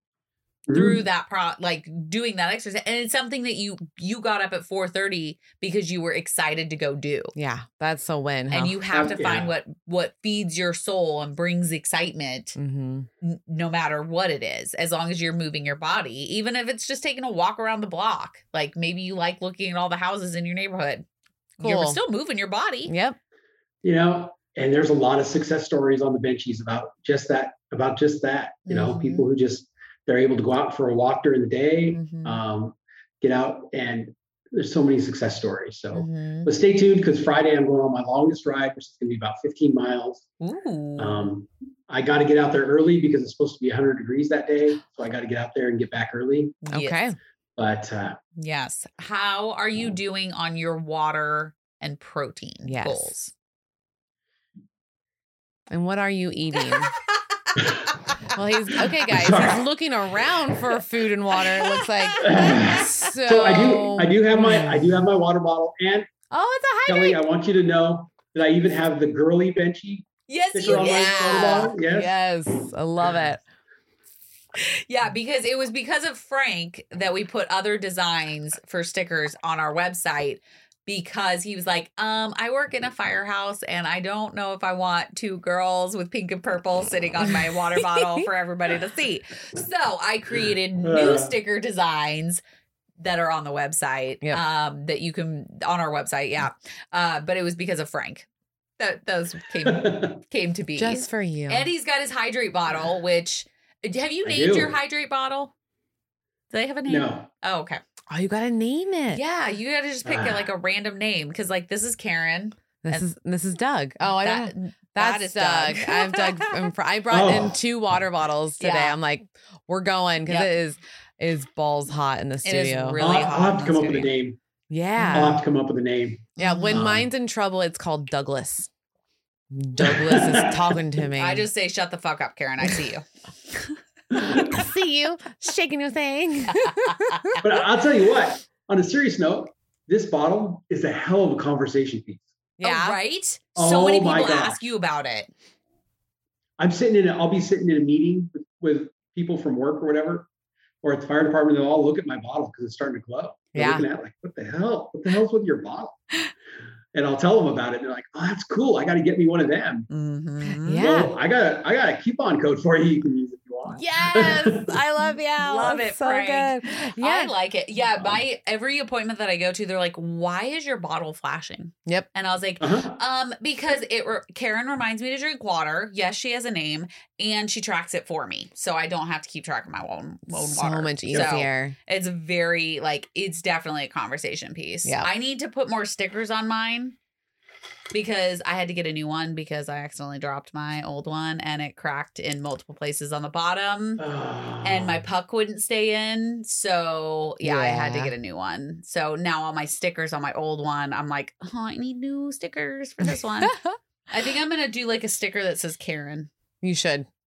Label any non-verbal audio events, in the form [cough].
through that pro like doing that exercise and it's something that you you got up at 4:30 because you were excited to go do Yeah. That's a win. and you have Um, to find yeah. what what feeds your soul and brings excitement Mm-hmm. n- no matter what it is as long as you're moving your body even if it's just taking a walk around the block like maybe you like looking at all the houses in your neighborhood you're Cool. still moving your body Yep. you know and there's a lot of success stories on the benchies about just that about just that you know Mhm. people who just they're able to go out for a walk during the day Mhm. um, get out and there's so many success stories so Mhm. but stay tuned because friday i'm going on my longest ride which is going to be about 15 miles Ooh. um, i got to get out there early because it's supposed to be 100 degrees that day so i got to get out there and get back early Yes. Okay. but uh, Yes. How are you doing on your water and protein Yes. goals? And what are you [laughs] eating? well, he's okay, guys. Sorry. He's looking around for food and water. It looks like. So, [laughs] so i do i do have my i do have my water bottle and Oh, it's a high kelly i want you to know that i even have the girly benchie yes, sticker you on my water yeah. bottle yes Yes. I love it. yeah, because it was because of Frank that we put other designs for stickers on our website because he was like, um, I work in a firehouse and I don't know if I want two girls with pink and purple sitting on my water bottle for everybody to see. So I created new Uh. sticker designs that are on the website. Yep. Um, that you can on our website, yeah. Uh, but it was because of Frank. That those came [laughs] came to be. Just for you. And he's got his hydrate [sighs] bottle, which have you I named do. your hydrate bottle? Do they have a name? no Oh, okay. oh, you gotta name it. Yeah, you gotta just pick Ah. like a random name because like this is Karen. This is this is Doug. Oh, I don't. That- that That's is Doug. Doug. I've [laughs] Doug. [laughs] I'm fr- I brought in Oh. two water bottles today. Yeah. I'm like, we're going because Yep. it is it is balls hot in the It is studio. really I'll, I'll hot have to in come the up with a studio. Oh. name. yeah, I'll have to come up with a name. [laughs] yeah. When Um, mine's in trouble, it's called Douglas. Douglas is talking to me. I just say shut the fuck up, Karen. I see you. I [laughs] see you shaking your [laughs] thing. Oh, But I- I'll tell you what, on a serious note, this bottle is a hell of a conversation piece. [laughs] [laughs] yeah, Oh, right? so Oh many my people gosh. ask you about it. I'm sitting in a, I'll be sitting in a meeting with, with people from work or whatever, or at the fire department, they'll all look at my bottle because it's starting to glow. They're Yeah. looking at it like, what the hell? What the hell's with your bottle? And I'll tell them about it. And they're like, oh, that's cool. I got to get me one of them. Mm-hmm. yeah. So I got I got a coupon code for you. You can use if you want. [laughs] Yes, I love [laughs] you. Love It's it, So Frank. good. Yeah. I Yeah. like it. Yeah, my every appointment that I go to, they're like, "Why is your bottle flashing?" Yep. And I was like, Uh-huh. [sighs] Um, because it re- Karen reminds me to drink water. Yes, she has a name, and she tracks it for me, so I don't have to keep track of my own, own so water. much So [laughs] easier. it's very like it's definitely a conversation piece. Yeah. I need to put more stickers on mine because I had to get a new one because I accidentally dropped my old one and it cracked in multiple places on the bottom. And Oh. my puck wouldn't stay in. So, yeah, I had to Yeah. get a new one. So now all my stickers on my old one, I'm like, oh, I need new stickers for this [laughs] one. I think I'm gonna do like a sticker that says Karen. you should.